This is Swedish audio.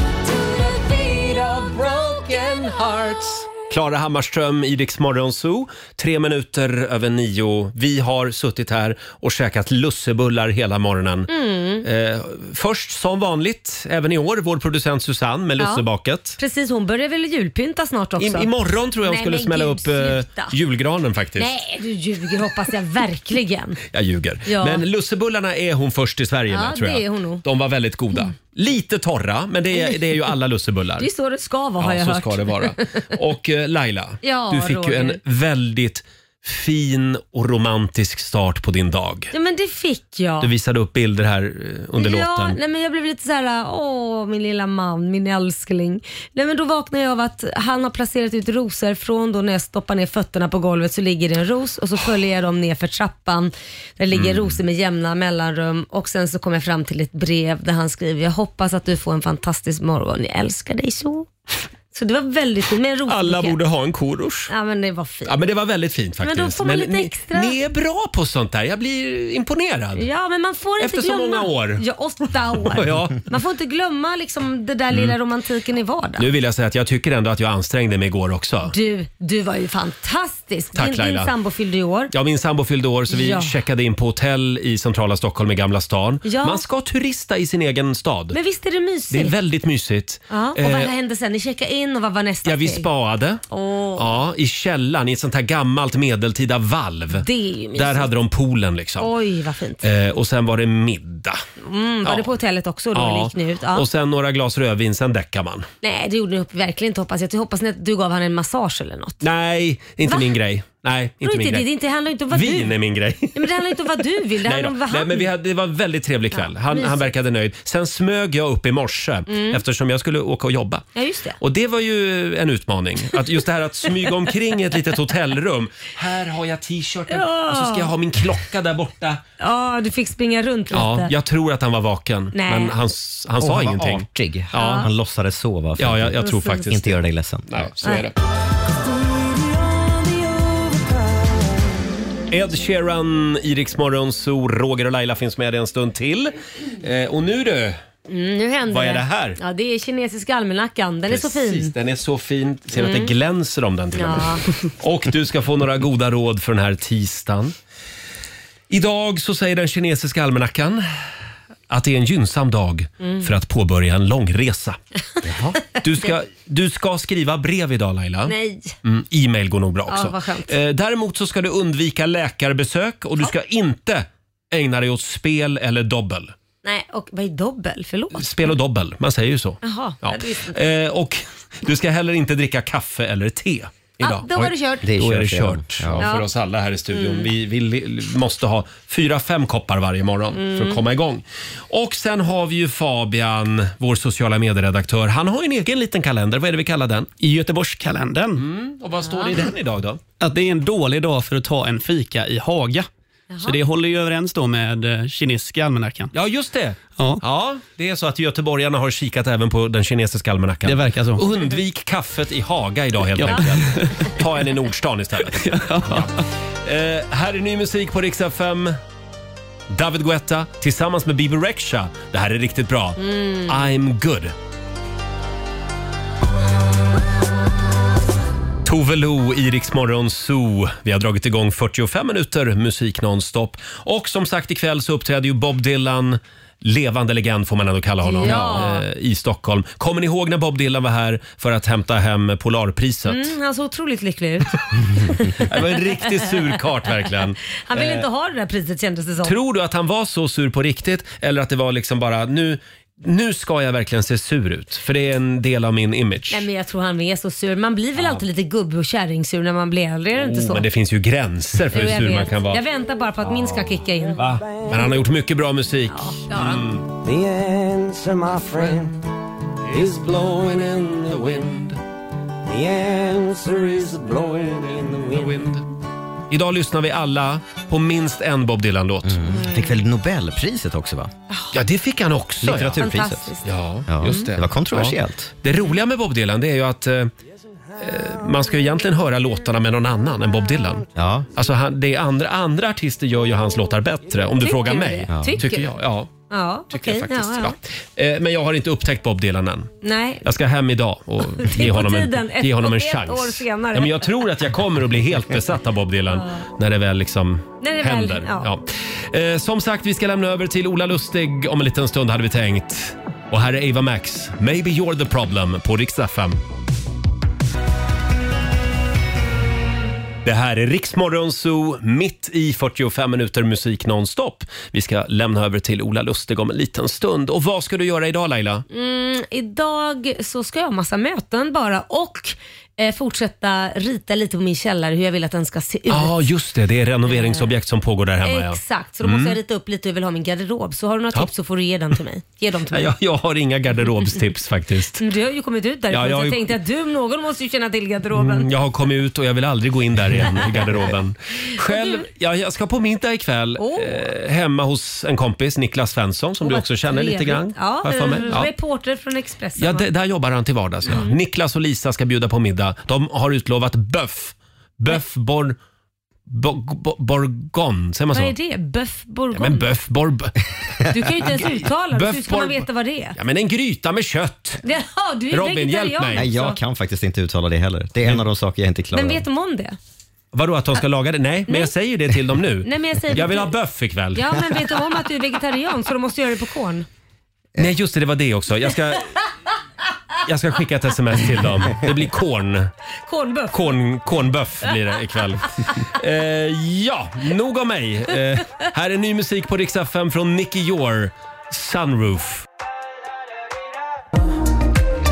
Klara Hammarström i Rix Morgon Zoo. Tre minuter över nio. Vi har suttit här och käkat lussebullar hela morgonen. Mm. Eh, först som vanligt, även i år, vår producent Susanne med Ja. lussebaket. Precis, hon börjar väl julpynta snart också. I, imorgon tror jag hon Nej, skulle men smälla gud, upp eh, sluta. julgranen faktiskt. Nej, du ljuger hoppas jag verkligen. Jag ljuger. Ja. Men lussebullarna är hon först i Sverige Ja, med tror jag. det är hon nog. Mm. De var väldigt goda. Lite torra, men det är, det är ju alla lussebullar. Det är så det ska vara har ja, jag så hört. ska det vara. Och eh, Laila, Ja, du fick ju Roger. en väldigt fin och romantisk start på din dag. Ja, men det fick jag. Du visade upp bilder här eh, under Ja, låten. nej men jag blev lite så här: åh min lilla man, min älskling. Nej men då vaknade jag av att han har placerat ut rosor från då när jag stoppar ner fötterna på golvet så ligger det en ros och så följer jag dem ner för trappan. Där ligger Mm. rosor med jämna mellanrum och sen så kommer jag fram till ett brev där han skriver, jag hoppas att du får en fantastisk morgon, jag älskar dig så. Så det var väldigt fint med en rosbukett. Alla borde ha en korosh. Ja men det var fint. Ja, men det var väldigt fint Men faktiskt. då får man lite ni- extra- Ni är bra på sånt där. Jag blir imponerad. Ja, men man får inte Efter så glömma. många år. Ja, åtta år. Ja. Man får inte glömma liksom den där lilla Mm. romantiken i vardagen. Nu vill jag säga att jag tycker ändå att jag ansträngde mig igår också. Du, du var ju fantastisk. Tack, din, din Laila. sambo fyllde ju år. Ja, min sambo fyllde år så vi Ja. checkade in på hotell i centrala Stockholm i Gamla stan. Ja. Man ska turista i sin egen stad. Men visst är det mysigt? det är väldigt mysigt. ja, och vad Eh, hände sen? Ni checkade in och vad var nästa ja, vi steg? spaade. Åh. Ja, I källaren i ett sånt här gammalt medeltida valv. Det är ju mysigt. Där hade de poolen liksom. Oj, vad fint. Eh, och sen var det middag. Mm, var Ja. det på hotellet också då? eller Gick ni ut? Ja. Och sen några glas rödvin, sen däckar man. Nej, det gjorde ni verkligen inte hoppas jag. Jag hoppas ni att du gav han en massage eller något. Nej, inte Va? min grej. Nej, Inte inte min inte, det, grej. det inte- handlar inte om vad Vin du... är min grej. Ja, men det handlar inte om vad du vill, det handlar Nej, då. om vad han Nej, men vi hade, det var en väldigt trevlig kväll. han, han mysigt. verkade nöjd. Sen smög jag upp i morse Mm. eftersom jag skulle åka och jobba. Ja, just det. Och det var ju en utmaning. Att just det här att smyga omkring i ett litet hotellrum. Här har jag t-shirten Ja. och så ska jag ha min klocka där borta. Ja, du fick springa runt Ja, lite. jag tror att han var vaken, Nej. men han, han Och sa han var ingenting. artig. Ja. Han låtsades sova. Ja, jag- jag tror Precis. faktiskt Inte det. göra dig ledsen. Nej, så Nej. är det. Ed Sheeran, Iriks morgonzoo, Roger och Laila finns med dig en stund till. Eh, och nu du, Mm, nu händer Vad är det här? Ja, det är kinesiska almanackan. Den är så fin. den är så fin. Ser att Mm. det glänser om den till och med. Ja. Och du ska få några goda råd för den här tisdagen. Idag så säger den kinesiska almanackan att det är en gynnsam dag Mm. för att påbörja en långresa. Du ska, du ska skriva brev idag Laila. Nej. Mm, e-mail går nog bra Ja, också. vad skönt. Eh, däremot så ska du undvika läkarbesök och du ska inte ägna dig åt spel eller dobbel. Nej, och vad är dobbel? Förlåt. Spel och dobbel, man säger ju så. Jaha, Ja. ja. det visste inte. Eh, och du ska heller inte dricka kaffe eller te idag. då var det kört. Det är då är det kört redan. kört Ja. för oss alla här i studion. Mm. Vi, vi li- måste ha fyra, fem koppar varje morgon Mm. för att komma igång. Och sen har vi ju Fabian, vår sociala medieredaktör. Han har ju en egen liten kalender. Vad är det vi kallar den? Mm. I Göteborgskalendern. Och vad står det i den idag då? Att det är en dålig dag för att ta en fika i Haga. Så det håller ju överens då med eh, kinesiska almanackan. Ja, just det. Ja. Ja, det är så att göteborgarna har kikat även på den kinesiska almanackan. Det verkar så. Undvik kaffet i Haga idag helt Ja. enkelt. Ta en i Nordstan istället. Ja. Eh, här är ny musik på Rix FM. David Guetta tillsammans med Bieber Rexha. Det här är riktigt bra. Mm. I'm good. Tove Lo, Iriks morgon Zoo. Vi har dragit igång 45 minuter musik nonstop. Och som sagt ikväll så uppträder ju Bob Dylan, levande legend får man ändå kalla honom, Ja. eh, i Stockholm. Kommer ni ihåg när Bob Dylan var här för att hämta hem Polarpriset? Mm, han såg otroligt lycklig ut. Det var en riktig surkart verkligen. Han ville Eh, inte ha det där priset kändes det som. Tror du att han var så sur på riktigt eller att det var liksom bara nu, nu ska jag verkligen se sur ut för det är en del av min image? Nej, men jag tror han är så sur. Man blir väl alltid lite gubb och kärringsur när man blir äldre, är det inte Oh, så? men det finns ju gränser för Jo, hur jag sur man vet. kan vara. Jag väntar bara på att min ska kicka in. Va? Men han har gjort mycket bra musik. Mm. The answer, my friend, is blowing in the wind. The answer is blowing in the wind. Idag lyssnar vi alla på minst en Bob Dylan-låt. Mm. Han fick väl Nobelpriset också va? Ja, det fick han också. Litteraturpriset. Fantastiskt. Ja, Ja, just det. det var kontroversiellt. Ja. Det roliga med Bob Dylan det är ju att eh, eh, man ska ju egentligen höra låtarna med någon annan än Bob Dylan. Ja. Alltså han, det är andra, andra artister gör ju hans låtar bättre om du Tycker frågar du mig. det? Ja. Tycker Tycker du? jag. Ja. Ja, okej. jag ja, faktiskt. ja. Ja. Eh, Men jag har inte upptäckt Bob Dylan än. Nej. Jag ska hem idag och ge på honom en, tiden. Ett- ge honom en ett chans. år senare. Ja, men jag tror att jag kommer att bli helt besatt av Bob Dylan när det väl liksom När det väl- händer. ja. Ja. Eh, som sagt, vi ska lämna över till Ola Lustig om en liten stund hade vi tänkt. Och här är Ava Max, “Maybe you're the problem” på Rix FM. Det här är Riksmorgon Zoo, mitt i 45 minuter musik nonstop. Vi ska lämna över till Ola Lustig om en liten stund. Och vad ska du göra idag Laila? Mm, idag så ska jag ha massa möten bara och eh, fortsätta rita lite på min källare hur jag vill att den ska se ut. Ja, just det. Det är renoveringsobjekt som pågår där hemma. Ja. Exakt, så då måste Mm. jag rita upp lite hur jag vill ha min garderob. Så har du några Ja. tips så får du ge dem till mig. Ge dem till mig. Jag, jag har inga garderobstips faktiskt. Men Du har ju kommit ut därifrån Ja, jag så har jag ju- tänkte att du, någon måste ju känna till garderoben. Mm, jag har kommit ut och jag vill aldrig gå in där igen i garderoben. Själv, ja, jag ska på middag ikväll eh, hemma hos en kompis, Niklas Svensson, som du också känner lite Trevligt. grann. Ja, har jag för mig. eh, Mm. Ja. reporter från Expressen. Ja, va? d- där jobbar han till vardags. Ja. Niklas och Lisa ska bjuda på middag. De har utlovat böff. Böff bor... bo- bo- Bourgogne, säger man så? Vad är det? Böff Ja, bourgogne? men böff borb... Du kan ju inte ens uttala det, så hur Böff ska man bourg- veta vad det är? Ja, men en gryta med kött. Jaha, du är vegetarian Nej, också. jag kan faktiskt inte uttala det heller. Det är en av de saker jag inte klarar Men av. vet de om det? Vadå att de ska laga det? Nej, men jag säger det till dem nu. Nej, men jag säger det vill ha till- böff ikväll. Ja, men vet de om att du är vegetarian så de måste göra det på korn? Nej, just det, det var det också. Jag ska, jag ska skicka ett sms till dem. Det blir korn. Kornböff. Korn, kornböff blir det ikväll. Eh, ja, nog om mig. Eh, här är ny musik på Rix FM från Nicky Jor, Sunroof.